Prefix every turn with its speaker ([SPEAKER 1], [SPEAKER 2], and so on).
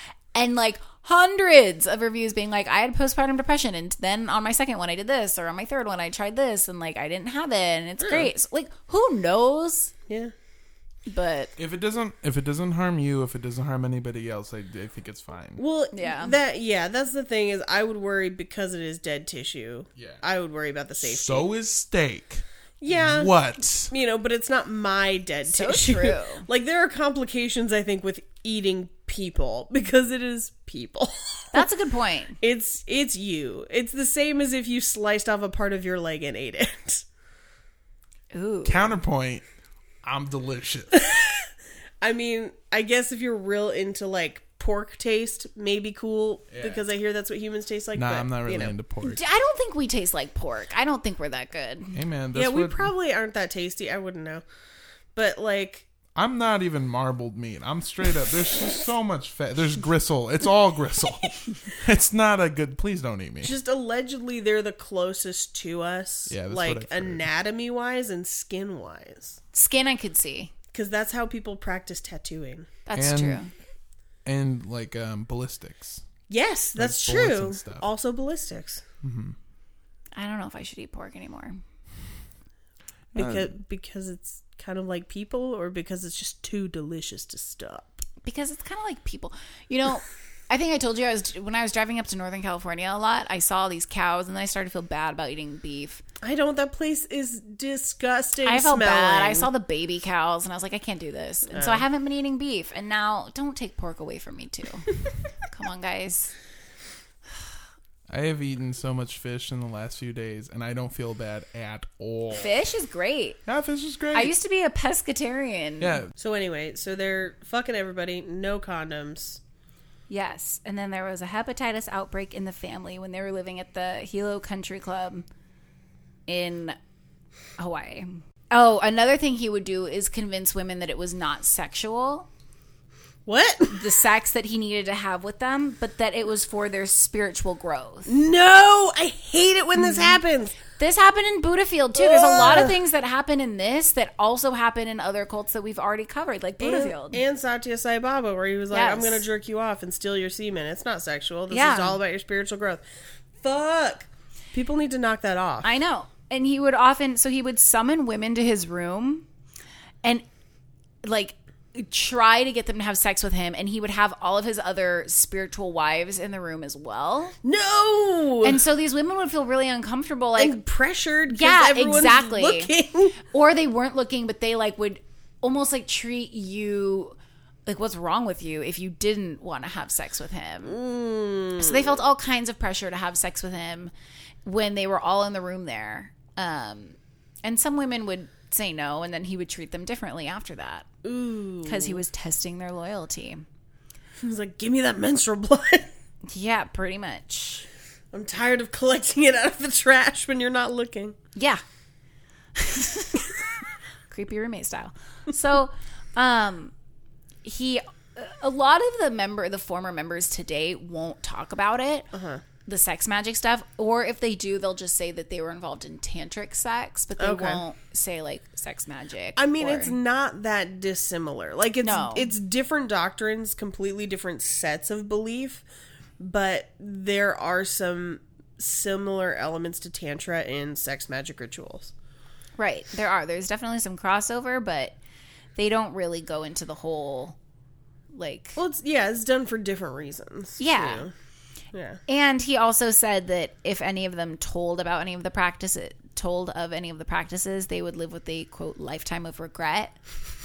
[SPEAKER 1] And like hundreds of reviews being like, I had postpartum depression. And then on my second one, I did this. Or on my third one, I tried this. And like, I didn't have it. And it's great. So, like, who knows?
[SPEAKER 2] yeah.
[SPEAKER 1] But
[SPEAKER 3] If it doesn't, if it doesn't harm you, if it doesn't harm anybody else, I, I think it's fine.
[SPEAKER 2] Well,
[SPEAKER 1] Yeah.
[SPEAKER 2] yeah. That yeah, that's the thing is I would worry because it is dead tissue.
[SPEAKER 3] Yeah.
[SPEAKER 2] I would worry about the safety.
[SPEAKER 3] So is steak.
[SPEAKER 2] yeah.
[SPEAKER 3] What?
[SPEAKER 2] You know, but it's not my dead
[SPEAKER 1] So
[SPEAKER 2] tissue.
[SPEAKER 1] true.
[SPEAKER 2] Like there are complications I think with eating people because it is people.
[SPEAKER 1] that's a good point.
[SPEAKER 2] it's it's you. It's the same as if you sliced off a part of your leg and ate it.
[SPEAKER 1] Ooh.
[SPEAKER 3] Counterpoint. I'm delicious.
[SPEAKER 2] I mean, I guess if you're real into like pork taste, maybe cool because I hear that's what humans taste like.
[SPEAKER 3] Nah,
[SPEAKER 2] but,
[SPEAKER 3] I'm not really
[SPEAKER 2] you know.
[SPEAKER 3] into pork.
[SPEAKER 1] D- I don't think we taste like pork. I don't think we're that good.
[SPEAKER 3] Hey man, that's
[SPEAKER 2] Yeah, we
[SPEAKER 3] what-
[SPEAKER 2] probably aren't that tasty. I wouldn't know. But like
[SPEAKER 3] I'm not even marbled meat. I'm straight up. There's just so much fat. There's gristle. It's all gristle. it's not a good. Please don't eat me.
[SPEAKER 2] just allegedly they're the closest to us
[SPEAKER 3] Yeah, that's what
[SPEAKER 2] like
[SPEAKER 3] I've heard.
[SPEAKER 2] anatomy wise and skin wise
[SPEAKER 1] Skin, I could see.
[SPEAKER 2] because that's how people practice tattooing
[SPEAKER 1] That's
[SPEAKER 3] And-
[SPEAKER 1] true.
[SPEAKER 3] And like um, ballistics.
[SPEAKER 2] yes that's
[SPEAKER 3] bullets and
[SPEAKER 2] true
[SPEAKER 3] stuff.
[SPEAKER 2] also ballistics
[SPEAKER 1] I don't know if I should eat pork anymore.
[SPEAKER 2] because because it's kind of like people or because it's just too delicious to stop
[SPEAKER 1] because it's kind of like people. You know, I think I told you I was when I was driving up to Northern California a lot. I saw these cows, and then I started to feel bad about eating beef.
[SPEAKER 2] i don't that place is disgusting
[SPEAKER 1] I felt bad. I
[SPEAKER 2] smelling.
[SPEAKER 1] saw the baby cows, and I was like, I can't do this. And so I haven't been eating beef. And now, don't take pork away from me too. Come on, guys.
[SPEAKER 3] I have eaten so much fish in the last few days, and I don't feel bad at all.
[SPEAKER 1] Fish is great.
[SPEAKER 3] Yeah, fish is great.
[SPEAKER 1] I used to be a pescatarian.
[SPEAKER 3] yeah,
[SPEAKER 2] so anyway so they're fucking everybody no condoms
[SPEAKER 1] Yes. And then there was a hepatitis outbreak in the family when they were living at the Hilo Country Club in Hawaii. Oh, another thing he would do is convince women that it was not sexual,
[SPEAKER 2] what
[SPEAKER 1] the sex that he needed to have with them, but that it was for their spiritual growth.
[SPEAKER 2] no i hate it when this
[SPEAKER 1] Mm-hmm.
[SPEAKER 2] happens
[SPEAKER 1] This happened in Buddhafield too. There's a lot of things that happen in this that also happen in other cults that we've already covered, like Buddhafield.
[SPEAKER 2] And, and Satya Sai Baba, where he was like, I'm
[SPEAKER 1] Yes.
[SPEAKER 2] going to jerk you off and steal your semen. It's not sexual. This
[SPEAKER 1] Yeah.
[SPEAKER 2] is all about your spiritual growth. Fuck. People need to knock that off.
[SPEAKER 1] I know. And he would often, so he would summon women to his room and like try to get them to have sex with him. And he would have all of his other spiritual wives in the room as well.
[SPEAKER 2] no.
[SPEAKER 1] And so these women would feel really uncomfortable. Like,
[SPEAKER 2] And pressured. 'cause
[SPEAKER 1] Yeah,
[SPEAKER 2] everyone's
[SPEAKER 1] exactly.
[SPEAKER 2] Looking.
[SPEAKER 1] or they weren't looking, but they like would almost like treat you like what's wrong with you if you didn't want to have sex with him. So they felt all kinds of pressure to have sex with him when they were all in the room there. Um, and some women would say no, and then he would treat them differently after that because he was testing their loyalty.
[SPEAKER 2] He was like, give me that menstrual blood.
[SPEAKER 1] Yeah, pretty much.
[SPEAKER 2] I'm tired of collecting it out of the trash when you're not looking.
[SPEAKER 1] Yeah. Creepy roommate style. So, um he a lot of the member the former members today won't talk about it.
[SPEAKER 2] Uh-huh.
[SPEAKER 1] The sex magic stuff or if they do they'll just say that they were involved in tantric sex, but they
[SPEAKER 2] Okay.
[SPEAKER 1] won't say like sex magic.
[SPEAKER 2] I mean,
[SPEAKER 1] or-
[SPEAKER 2] it's not that dissimilar. Like it's
[SPEAKER 1] No.
[SPEAKER 2] it's different doctrines, completely different sets of belief, but there are some similar elements to tantra in sex magic rituals.
[SPEAKER 1] Right. There are. There's definitely some crossover, but they don't really go into the whole like
[SPEAKER 2] Well, it's, yeah, it's done for different reasons.
[SPEAKER 1] Yeah.
[SPEAKER 2] too. Yeah.
[SPEAKER 1] And he also said that if any of them told about any of the practices, told of any of the practices, they would live with a quote lifetime of regret.